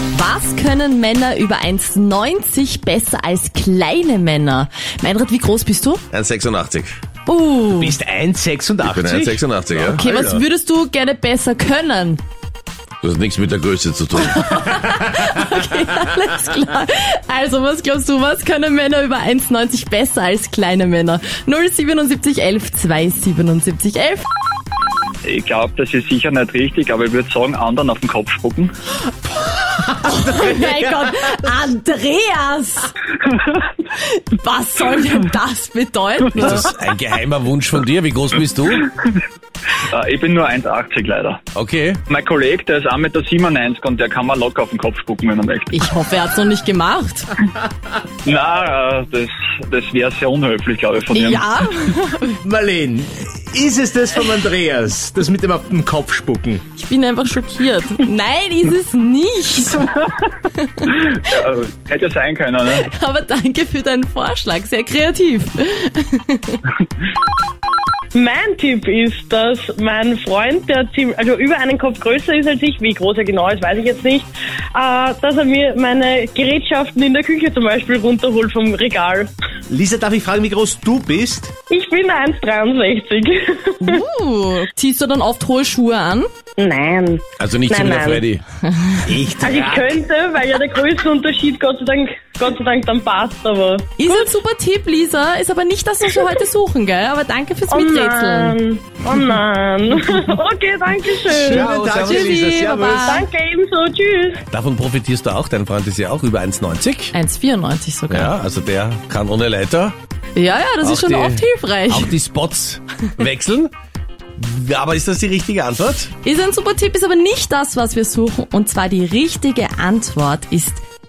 Was können Männer über 1,90 besser als kleine Männer? Meinrad, wie groß bist du? 1,86. Uh, Bist Ich bin 1,86? 1,86, ja. okay, was würdest du gerne besser können? Das hat nichts mit der Größe zu tun. Alles klar. Also, was glaubst du, was können Männer über 1,90 besser als kleine Männer? 077 11 277 11. Ich glaube, das ist sicher nicht richtig, aber ich würde sagen, anderen auf den Kopf spucken. Oh mein Gott, Andreas! Was soll denn das bedeuten? Ist das ein geheimer Wunsch von dir? Wie groß bist du? Äh, ich bin nur 1,80 leider. Okay. Mein Kollege, der ist 1,97 Meter und der kann mir locker auf den Kopf spucken, wenn er möchte. Ich hoffe, er hat's noch nicht gemacht. Na, äh, das, das wäre sehr unhöflich, glaube ich, von ihm. Ja, Marleen, ist es das von Andreas? Das mit dem auf den Kopf spucken? ich bin einfach schockiert. Nein, ist es nicht. Äh, hätte ja sein können, ne? Aber danke für deinen Vorschlag, sehr kreativ. Mein Tipp ist, dass mein Freund, der ziemlich, also über einen Kopf größer ist als ich, wie groß er genau ist, weiß ich jetzt nicht, äh, dass er mir meine Gerätschaften in der Küche zum Beispiel runterholt vom Regal. Lisa, darf ich fragen, wie groß du bist? Ich bin 1,63. Uh, ziehst du dann oft hohe Schuhe an? Nein. Also nicht so Nein, wie der nein. Freddy. Ich Also ich könnte, weil ja der Größenunterschied Gott sei Dank, Gott sei Dank dann passt, aber... Ist ein super Tipp, Lisa. Ist aber nicht das, was wir heute suchen, gell? Aber danke fürs Oh Miträtseln. nein. Oh nein. Okay, danke schön. Ciao, danke, Tschüssi, Lisa. Servus. Baba. Danke ebenso. Tschüss. Davon profitierst du auch. Dein Freund ist ja auch über 1,90. 1,94 sogar. Ja, also der kann ohne Leiter Ja, ja, das Auch ist schon die- oft hilfreich. auch die Spots wechseln. Aber ist das die richtige Antwort? Ist ein super Tipp, ist aber nicht das, was wir suchen. Und zwar die richtige Antwort ist,